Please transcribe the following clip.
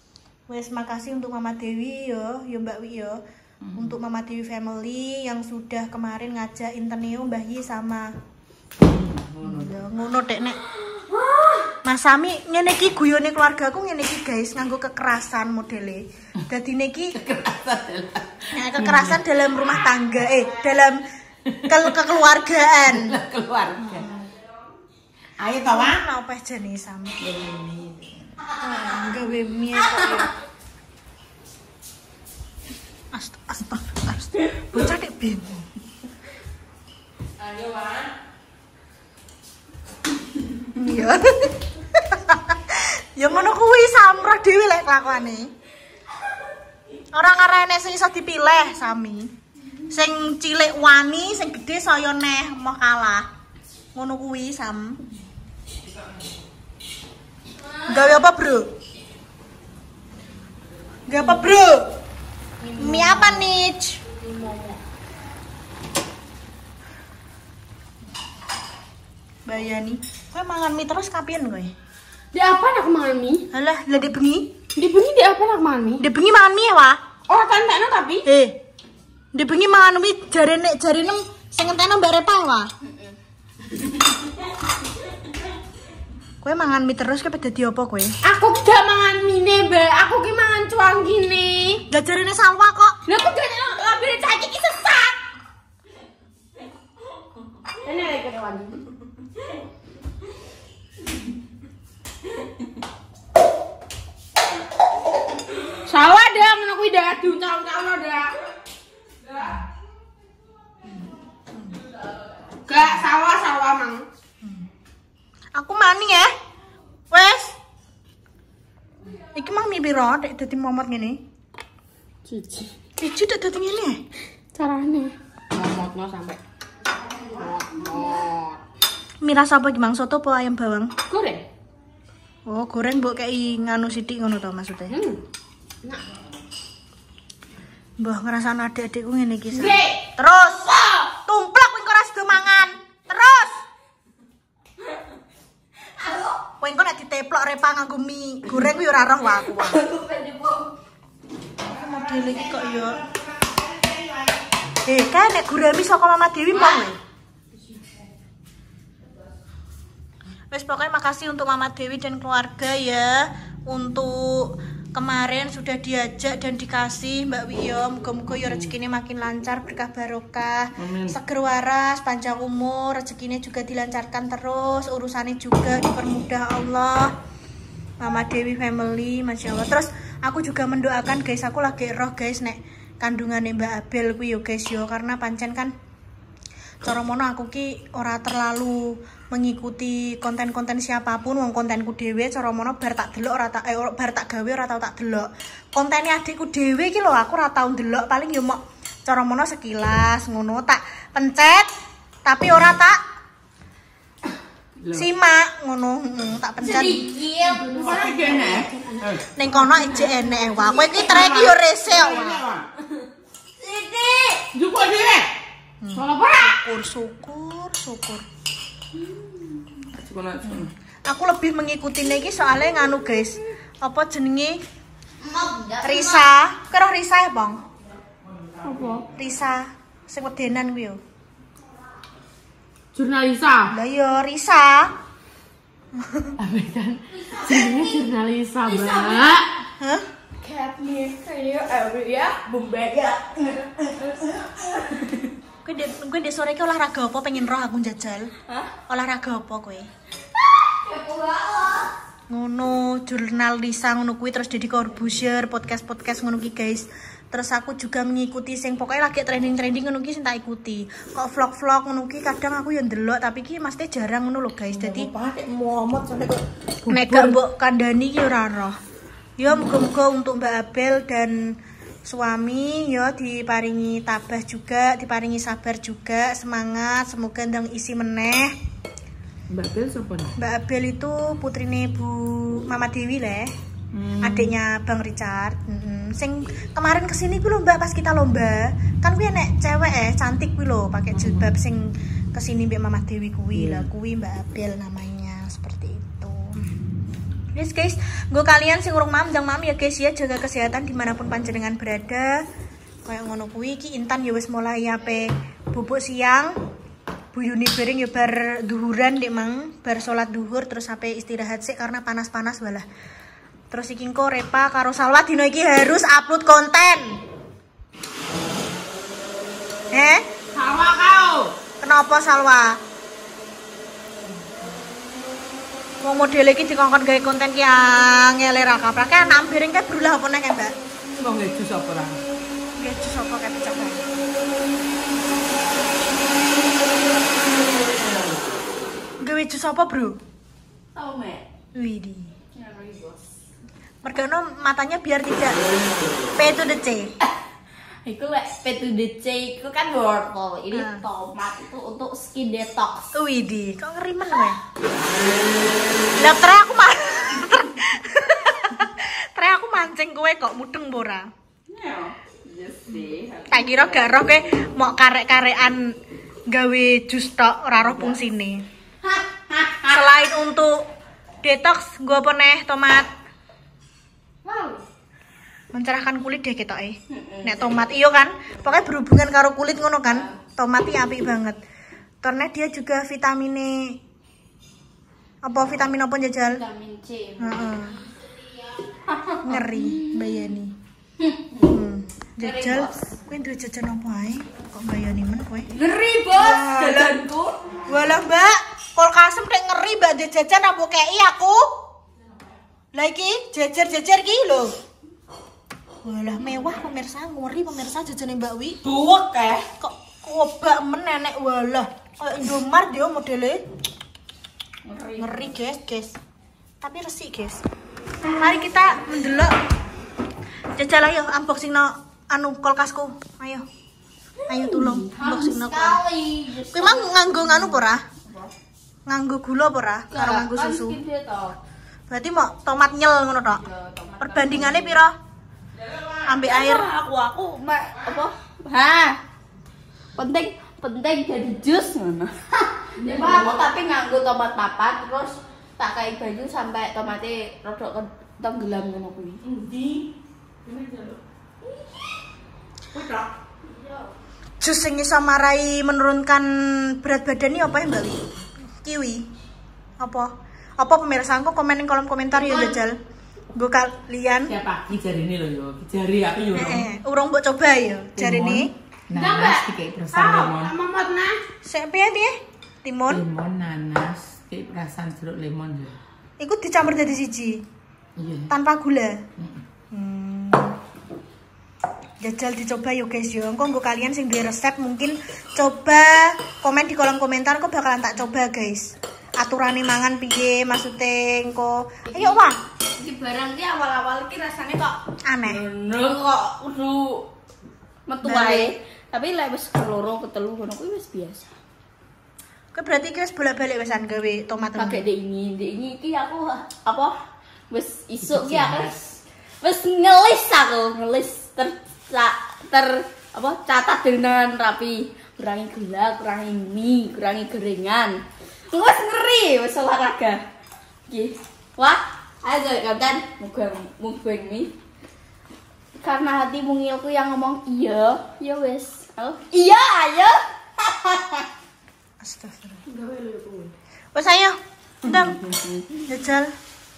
Wes makasih untuk Mama Dewi yo, yo Mbak Wi yo. Untuk Mama Dewi family yang sudah kemarin ngajak Interneo Mbah Yi sama Ya ngono dek nek. Mas Sami ngene iki guyone keluargaku ngene iki guys nganggo kekerasan modele. Dadi niki Nah, kekerasan dalam rumah tangga eh dalam ke- kekeluargaan. Keluarga. Ayo to, Wak. Apa jane Sami? Gawe mie ya. Ast astagfirullah. astagfirullah. Bocah dek bingung. Ayo, Wak. Iya. ya ngono kuwi samroh dhewe lek kelakuane. Ora ngarene sing iso dipilih sami. Sing cilik wani, sing gedhe saya neh mau kalah. Ngono kuwi sam. Gawe apa, Bro? Gawe apa, Bro? Mie apa, Nich? Bayani. Kowe mangan mie terus kapian kowe? Di apa nak mangan mie? Alah, lah dek bengi. Di bengi di apa nak mangan mie? Dek bengi mangan mie wah. Oh, tante tapi. Eh. Dek bengi mangan mie jarene jarene sing ngenteno Mbak Repa wah. Kowe mangan mie terus kowe dadi apa kowe? Aku gak mangan mie nih, Mbak. Aku ki mangan cuang gini. Lah jarene salwa kok. Lah aku gak ngambil cacing ki sesat. Ini lagi kewan. Sawah dah, ngono kuwi dah diuncang-uncangno dah. Gak sawah-sawah mang. Aku mani ya. Wes. Iki mang mie piro dek dadi momot ngene? Cici. Cici dek dadi ngene. Carane ngomotno sampai ngomot. Mie rasa apa iki mang soto apa ayam bawang? Goreng. Oh, goreng mbok kei nganu sithik ngono to maksudnya. Hmm. Nah. Mbah ngrasakno adik-adikku ngene iki. Terus. Tumplak kowe ora sido mangan. Terus. Kowe engko nek diteplok repa nganggo mie goreng kuwi ora roh wae aku. Model iki kok yo. Eh, kan nek gurami saka Mama Dewi mau kowe. Wes pokoknya makasih untuk Mama Dewi dan keluarga ya untuk kemarin sudah diajak dan dikasih Mbak Wiyo muga-muga ya rezekinya makin lancar berkah barokah. Seger waras panjang umur rezekinya juga dilancarkan terus urusannya juga dipermudah Allah. Mama Dewi family Masya Allah. Terus aku juga mendoakan guys aku lagi roh guys nek kandungannya Mbak Abel kuwi yo guys yo. Karena pancen kan cara mono aku ki ora terlalu mengikuti konten-konten siapapun wong kontenku dhewe cara mono bar tak delok ora tak eh, bar tak gawe ora tau tak delok kontennya adikku dhewe ki lho aku ora tau delok paling yo mok cara mono sekilas ngono tak pencet tapi ora tak simak ngono tak pencet. Kok ning kono ijek enek wae kowe iki trek yo rese kok. Sedikit. Jupuk dhewe. Apa? syukur syukur syukur cukup. aku lebih mengikuti iki soalnya nganu guys apa jenenge? Risa kira Risa ya bang Apa? Risa sing wedenan kuwi yo Jurnalisa. lah yo Risa Apa kan? Jenenge jurnalisa, Mbak. hah Cat me kayak area bumbega. Kowe dek kowe dek sore ki olahraga apa? Pengen roh aku njajal. Hah? olahraga apa kowe? Banget. ngono jurnal Risa ngono kuwi terus jadi Corbusier podcast podcast ngono ki guys. Terus aku juga mengikuti sing pokoknya lagi trending trending ngono ki sing tak ikuti. Kok vlog vlog ngono ki kadang aku yang ndelok tapi ki mesti jarang ngono lho guys. Jadi pakai muamot sampai kok nek gak mbok kandhani ki ora roh. Ya muga-muga untuk Mbak Abel dan suami ya diparingi tabah juga diparingi sabar juga semangat semoga ndang isi meneh Mbak Bel sapa nih? Mbak Abel itu putrine Bu Mama Dewi leh Hmm. adiknya Bang Richard Mm-mm. sing kemarin ke sini kuwi lho Mbak pas kita lomba kan kuwi enek cewek eh cantik kuwi lho pakai jilbab sing ke sini Mbak Mama Dewi kuwi lah kuwi Mbak Abel namanya Yes guys, gue kalian sing urung mam dan mam ya guys ya jaga kesehatan di mana pun panjenengan berada. Kayak ngono kuwi iki Intan ya wis mulai ape bubuk siang. Bu Yuni Bering ya bar duhuran dek mang, bar sholat duhur terus sampai istirahat sih karena panas-panas walah. Terus iki engko Repa karo Salwa dino iki harus upload konten. Eh? Sama kau. Kenapa Salwa? Wong model iki dikongkon gawe konten ki angel ra kaprah. Kayak anak piring kayak berulah apa nek Mbak? Mau nggak jus apa orang? Nggih jus apa kayak coba. Gawe jus apa, Bro? Tahu mek. Widih. Mergono matanya biar tidak P to the C. Iku lek P2DC itu kan wortel. Ini Ah. tomat itu untuk skin detox. Widih, kok ngerimen kowe? Lah tre aku mah. tre aku mancing kowe kok mudeng apa ora? Ya. Yes sih. Tak kira gak roh kowe mau karek-karekan gawe jus tok ora roh fungsine. Selain untuk detox, gue apa neh tomat Wow. Mencerahkan kulit deh kita eh. Nek tomat iyo kan, pokoknya berhubungan karo kulit ngono kan. Tomat apik banget. Karena dia juga vitamin apa vitamin apa jajal? Vitamin C. Ngeri bayani. Hmm. Jajal, kowe duwe jajan apa ae? Kok bayani men kowe? Ngeri bos, jalanku. Walah mbak, kulkasem nek ngeri mbak jajan apa kei aku? Iki jejer-jejer ki lho. Walah mewah pemirsa, ngeri pemirsa jajane Mbak Wi. Buwek eh. Kok kobak men nenek walah. Kayak Indomaret dia modele. Ngeri. Ngeri guys, guys. Tapi resik guys. Mari kita mendelok. Jajal ayo unboxing no anu kulkasku. Ayo. Ayo tulung unboxing no. Kowe emang nganggo nganu apa ora? Nganggo gula apa ora? Karo nganggo Kan susu. Berarti mau tomat nyel ngono tok. Ya, tomat. Perbandingannya piro? Ambil air. Ah, aku aku mak apa? Ha. Penting penting jadi jus ngono. Ya aku tapi nganggo tomat papat terus tak kai banyu sampai tomatnya rodok ke tenggelam ngono kuwi. Endi? Ini. Kowe tok. Jus sing iso marai menurunkan berat badan ini apa ya Mbak Wi? Kiwi. Apa? Apa pemirsa engko komen ning kolom komentar ya jajal. Gue kalian Siap pagi jari ini loh yo. Jari aku yo. eh urung mbok coba ya jari ini. Nanas tiga persen lemon. Mamot nah. Sik piye piye? Timun. Lemon nanas tiga persen jeruk lemon yo. Iku dicampur jadi siji Iya. tanpa gula. Mm. Hmm. Jajal dicoba yuk guys yo. Engko nggo kalian sing duwe resep mungkin coba komen di kolom komentar kok bakalan tak coba guys. Aturane mangan piye maksudnya engko. Ayo wah, Iki barang ki awal-awal ki rasane kok aneh. ngono kok kudu metu wae. Tapi lek wis keloro ketelu ngono kuwi wis biasa. Kowe berarti iki wis bolak-balik wisan gawe tomat Pakai dek ini, dek ini ki aku apa wis isuk ki aku wis ngelis aku, ngelis ter ter apa catat dengan rapi. Kurangi gula, kurangi mie, kurangi gorengan. Wis ngeri, wis olahraga. Iki. Wah, ayo kan mukbang mukbang mie. Karena hati mungilku yang ngomong iya, ya wis. Oh, iya, ayo. Astagfirullah. Wes ayo. Ndang. Jajal.